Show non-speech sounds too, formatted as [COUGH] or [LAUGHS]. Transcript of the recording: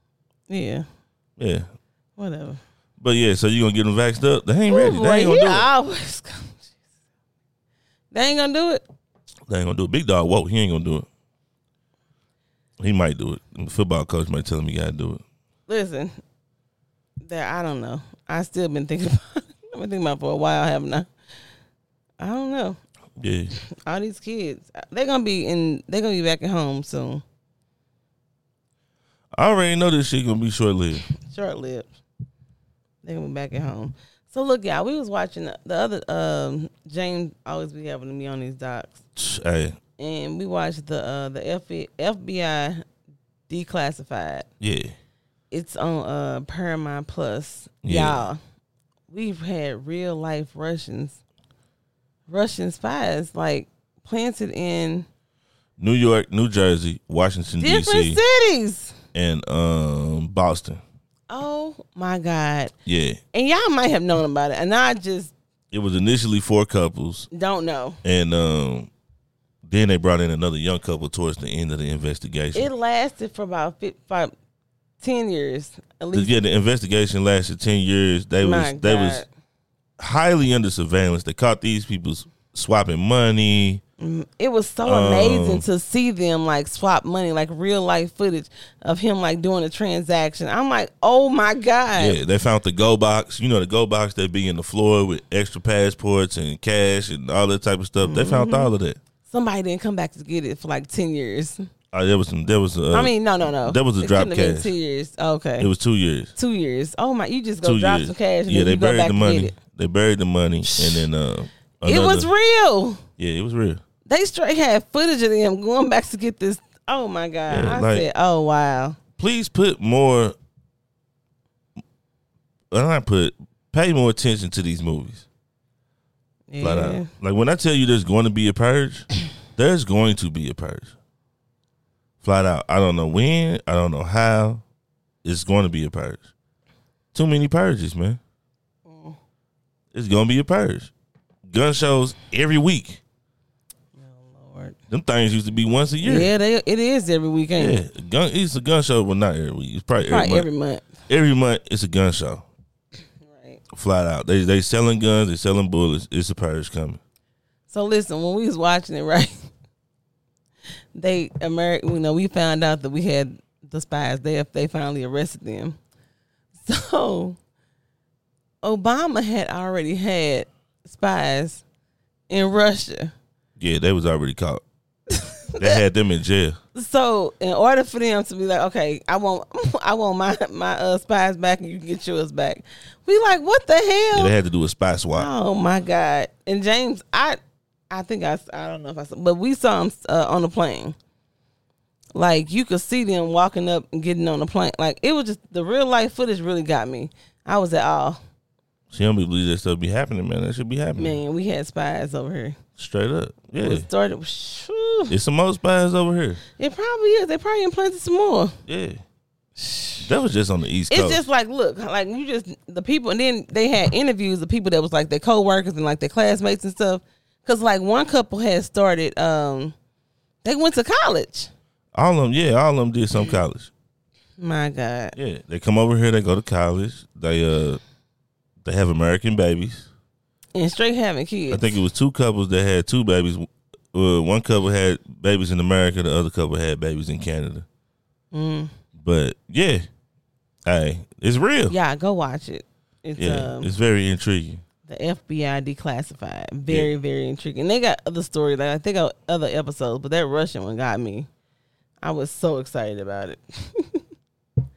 Yeah. yeah, Whatever. but yeah. So you gonna get them vaxxed up? They ain't ready. Ooh, They boy, ain't gonna he do it. always come- They ain't gonna do it. They ain't gonna do it. Big dog, whoa, he ain't gonna do it. He might do it. The football coach might tell him he gotta do it. Listen, there. I don't know. I still been thinking [LAUGHS] about. I've been thinking about it for a while, haven't I? I don't know. Yeah, All these kids, they're gonna be in. They're gonna be back at home soon. I already know this shit gonna be short lived. Short lived. They're gonna be back at home. So look, y'all. We was watching the, the other. Um, James always be having me on these docs, Hey, and we watched the uh, the FBI, FBI declassified. yeah, it's on uh Paramount Plus. Yeah. Y'all, we've had real life Russians, Russian spies like planted in New York, New Jersey, Washington different D.C., cities. and um Boston. Oh my God. Yeah, And y'all might have known about it. And I just it was initially four couples, don't know. and um, then they brought in another young couple towards the end of the investigation. It lasted for about fi five, 10 years at The- least. yeah, the investigation lasted ten years. They my was they God. was highly under surveillance. They caught these people s- swapping money. It was so amazing Oh. to see them like swap money, like real life footage of him like doing a transaction. I'm like, oh my God. Yeah, they found the go box. You know, the go box that be in the floor with extra passports and cash and all that type of stuff. They found Mm-hmm. all of that. somebody didn't come back to get it for like ten years. Uh, there was some. There was. Uh, I mean, no, no, no. that was a It drop couldn't have been cash. Two years. Okay, it was two years. two years. Oh my! You just go Two drop years. some cash. And yeah, then they you go back buried the to money. Get They buried the money, and then uh, it. it was another- real. yeah, it was real. They straight had footage of them going back to get this. Oh my god! Yeah, I like- said, oh wow. please put more and I put pay more attention to these movies. Yeah. Flat out. Like when I tell you there's going to be a purge, [CLEARS THROAT] there's going to be a purge. Flat out. I don't know when, I don't know how. It's going to be a purge. Too many purges, man. Mm. It's going to be a purge. Gun shows every week. Oh Lord. Them things used to be once a Yeah, year. they, it is every weekend. Yeah, gun. It's a gun show, but not every week. It's probably, Probably every every month. month. Every month, it's a gun show. Right. Flat out, they they selling guns, they selling bullets. It's a purge coming. So listen, when we was watching it, right? [LAUGHS] They America, you know, we found out that we had the spies. They they finally arrested them. [LAUGHS] So Obama had already had spies in Russia. Yeah, they was already [LAUGHS] caught. they had them in jail. So in order for them to be like, okay, I want [LAUGHS] I want my my uh, spies back, and you can get yours back. We like, what the hell? Yeah, they had to do a spy swap. Oh my God! And James, I, I think I, I don't know if I, saw, but we saw him uh, on the plane. Like you could see them walking up and getting on the plane. Like it was just the real life footage really got me. I was at all She don't believe that stuff be happening, man. That should be happening. man. We had spies over here. Straight up. Yeah. It started. Whew, It's some more spies over here. it probably is. They probably implanted some more. Yeah. That was just on the East It's Coast. just like look, like you just the people, and then they had interviews of people that was like their coworkers and like their classmates and stuff. Cause like one couple had started, um, they went to college. all of them, yeah, all of them did some college. My God. Yeah. They come over here, they go to college. They uh they have American babies. And straight having I kids. think it was two couples that had two babies. Uh, one couple had babies in America, the other couple had babies in Canada. Mm. But yeah. Hey, it's real. Yeah, go watch it. It's Yeah, um it's very intriguing. the FBI declassified. Very, very intriguing. They got other stories. Like I think of other episodes, but that Russian one got me. I was so excited about it. [LAUGHS]